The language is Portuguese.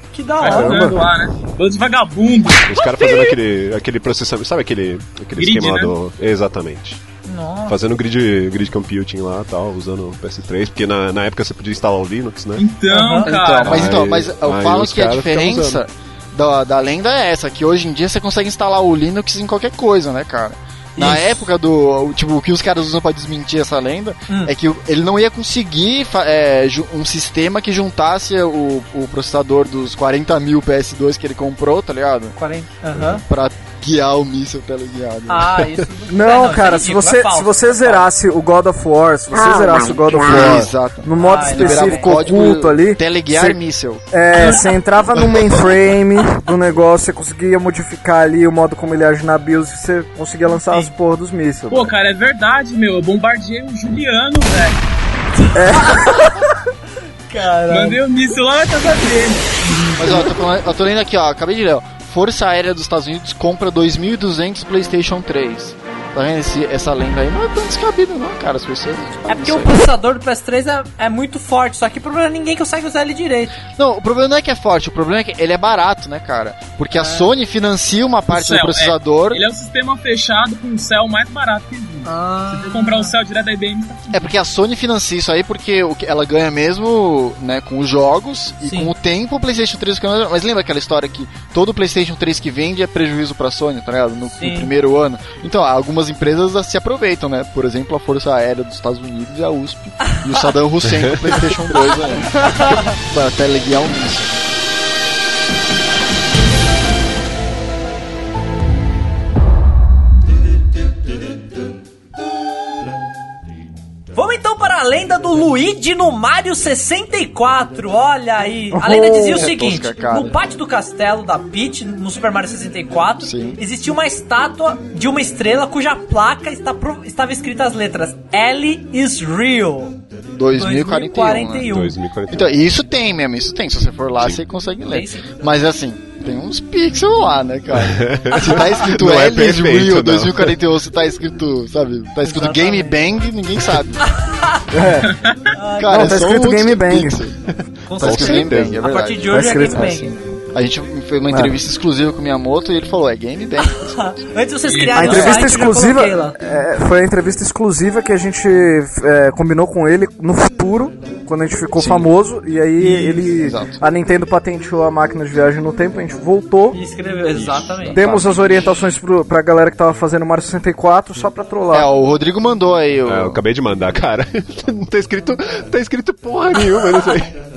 que da Vai hora. jogando lá, né? Bando de vagabundo. Os caras fazendo aquele, aquele processamento, sabe aquele, aquele Grid, esquema lá né? do. Exatamente. Nossa. Fazendo grid, grid computing lá tal, usando o PS3, porque na, na época você podia instalar o Linux, né? Então, Aham. cara. Mas então, mas Aí- eu aí falo os que a caras ficam diferença da, da lenda é essa, que hoje em dia você consegue instalar o Linux em qualquer coisa, né, cara? Na época do. o- Tipo, o que os caras usam pra desmentir essa lenda é que o- ele não ia conseguir fa- é, ju- um sistema que juntasse o, o processador dos 40 mil PS2 que ele comprou, tá ligado? 40. Aham. Pra guiar o míssil teleguiado. Ah, isso. Não, É, isso cara, é se ridículo, você, é falso, se você é zerasse o God of War, se você zerasse o God of Ah, um War Exato. no modo Ah, ele específico oculto ali, Teleguiar cê- míssil. É, você entrava no mainframe do negócio, você conseguia modificar ali o modo como ele age na BIOS e você conseguia lançar as porra dos mísseis. Pô, cara, é verdade, meu. Eu bombardeei o Juliano, velho. falso. Caralho. Mandei o míssil lá na casa dele. Mas ó, eu tô, falando- eu tô lendo aqui, ó, acabei de ler, ó. Força Aérea dos Estados Unidos compra 2.200 PlayStation 3. Tá vendo esse- essa lenda aí? Não é tão descabido, não, cara. As pessoas. É porque o processador do PS3 é, é muito forte, só que o problema é ninguém consegue usar ele direito. Não, o problema não é que é forte, o problema é que ele é barato, né, cara? Porque É. a Sony financia uma parte Cell, do processador. Ele é um sistema fechado com um céu mais barato que existe. Se Ah. for comprar um céu direto da IBM, tá É porque a Sony financia isso aí, porque o que ela ganha mesmo, né, com os jogos e Sim. com o tempo o PlayStation 3 ganha. Mas lembra aquela história que todo PlayStation 3 que vende é prejuízo pra Sony, tá ligado? No, no Sim. primeiro ano. Então, algumas empresas se aproveitam, né? Por exemplo, a Força Aérea dos Estados Unidos e a USP e o Saddam Hussein do PlayStation 2 aí. pra teleguiar um míssil. Vamos então para a lenda do Luigi no Mario 64. Olha aí. A lenda dizia o Oh, é seguinte: tosca, cara. no pátio do castelo da Peach, no Super Mario 64, Sim. existia uma estátua de uma estrela cuja placa está pro- estava escrita as letras L is real. 2041. né? 2041. Então, isso tem mesmo, isso tem. Se você for lá, Sim. você consegue Tem ler. sim. Mas assim, tem uns pixels lá, né, cara? Se tá escrito Não é Alice perfeito, Real não. 2048, se tá escrito, sabe? Tá escrito Game Bang, ninguém sabe. É. Cara, Não, tá escrito um monte Game de Bang. pixel. Com Tá escrito Game certeza. Bang, é A partir de verdade. assim. hoje é Game escrito Bang. A gente fez Ah. uma entrevista exclusiva com o Miyamoto e ele falou, é Game Bang. Antes de vocês A criarem entrevista o site, eu já exclusiva coloquei lá. é, foi a entrevista exclusiva que a gente é, combinou com ele no futuro, quando a gente ficou famoso, e aí ele. exato. A Nintendo patenteou a máquina de viagem no tempo, a gente voltou. E escreveu, exatamente. Demos as orientações pro, pra galera que tava fazendo Mario 64 só pra trollar. É, o Rodrigo mandou aí, o... Ah, eu acabei de mandar, cara. Não tá escrito, tá escrito porra nenhuma nisso aí.